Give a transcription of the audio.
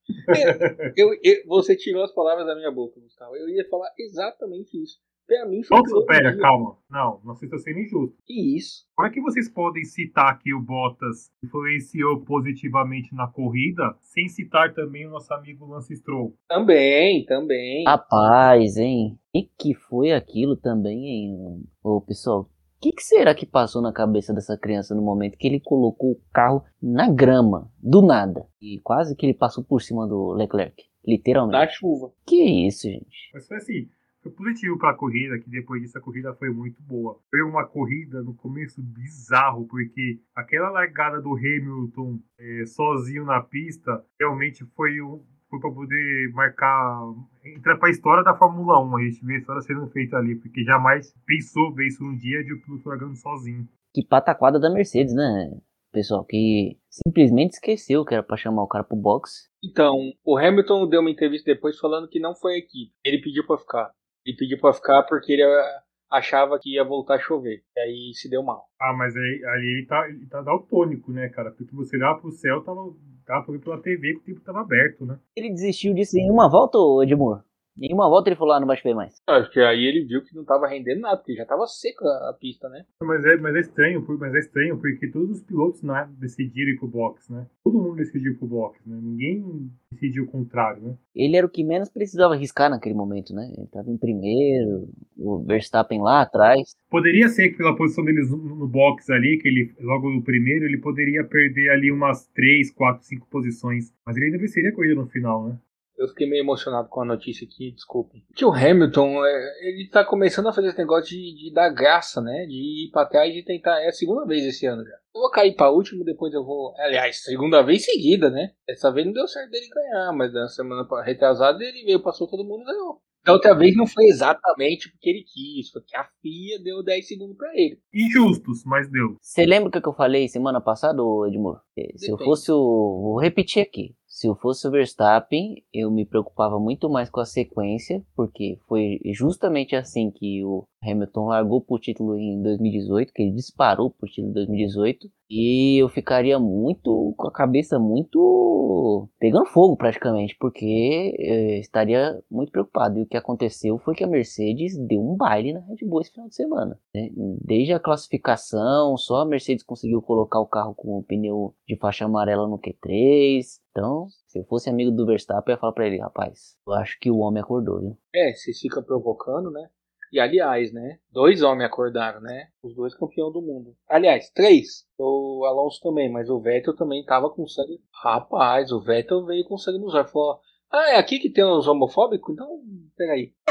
eu, eu, você tirou as palavras da minha boca, Gustavo. Eu ia falar exatamente isso. Pra mim foi Nossa, pera, dia. calma. Não, não sei se sendo injusto. Que isso? Como é que vocês podem citar que o Bottas influenciou positivamente na corrida, sem citar também o nosso amigo Lance Stroll? Também, também. Rapaz, hein? E que foi aquilo também, hein? Ô, pessoal, o que, que, será que passou na cabeça dessa criança no momento que ele colocou o carro na grama, do nada? E quase que ele passou por cima do Leclerc, literalmente. Na chuva. Que isso, gente? Mas foi assim, positivo para a corrida, que depois disso a corrida foi muito boa. Foi uma corrida no começo bizarro, porque aquela largada do Hamilton é, sozinho na pista realmente foi um, foi para poder marcar, entrar para a história da Fórmula 1. A gente vê a história sendo feita ali, porque jamais pensou ver isso um dia de o piloto largando sozinho. Que pataquada da Mercedes, né? Pessoal, que simplesmente esqueceu que era para chamar o cara pro box. Então, o Hamilton deu uma entrevista depois falando que não foi a equipe. Ele pediu para ficar. Ele pediu pra ficar porque ele achava que ia voltar a chover. E aí se deu mal. Ah, mas aí, aí ele, tá, ele tá daltônico, né, cara? Porque você olhava pro céu, tava, tava pra ver pela TV que o tempo tava aberto, né? Ele desistiu disso em uma volta, Edmur? Em uma volta ele falou, ah, não vai chover mais. Acho que aí ele viu que não tava rendendo nada, porque já tava seca a pista, né? Mas é, mas é estranho, mas é estranho, porque todos os pilotos né, decidiram ir pro box, né? Todo mundo decidiu pro box, né? Ninguém decidiu o contrário, né? Ele era o que menos precisava arriscar naquele momento, né? Ele tava em primeiro, o Verstappen lá atrás. Poderia ser que pela posição deles no box ali, que ele logo no primeiro, ele poderia perder ali umas 3, 4, 5 posições. Mas ele ainda venceria a corrida no final, né? Eu fiquei meio emocionado com a notícia aqui, desculpe. Que o Hamilton, é, ele tá começando a fazer esse negócio de, de dar graça, né? De ir pra trás e tentar. É a segunda vez esse ano já. Eu vou cair pra último, depois eu vou. Aliás, segunda vez seguida, né? Dessa vez não deu certo dele ganhar, mas na semana retrasada ele veio, passou todo mundo e ganhou. Da outra vez não foi exatamente porque ele quis, foi que a FIA deu 10 segundos para ele. Injustos, mas deu. Você lembra o que eu falei semana passada, Edmur? Se eu fosse o. Vou repetir aqui. Se eu fosse o Verstappen, eu me preocupava muito mais com a sequência, porque foi justamente assim que o Hamilton largou pro título em 2018, que ele disparou pro título em 2018, e eu ficaria muito com a cabeça muito pegando fogo praticamente, porque eu estaria muito preocupado. E o que aconteceu foi que a Mercedes deu um baile na Red Bull esse final de semana. Né? Desde a classificação, só a Mercedes conseguiu colocar o carro com o pneu de faixa amarela no Q3. Então, se eu fosse amigo do Verstappen, eu ia falar pra ele, rapaz, eu acho que o homem acordou, viu? É, você fica provocando, né? E aliás, né? Dois homens acordaram, né? Os dois campeões do mundo. Aliás, três. O Alonso também, mas o Vettel também tava com sangue. Rapaz, o Vettel veio com sangue nos olhos. Falou: Ah, é aqui que tem os homofóbicos? Então, peraí.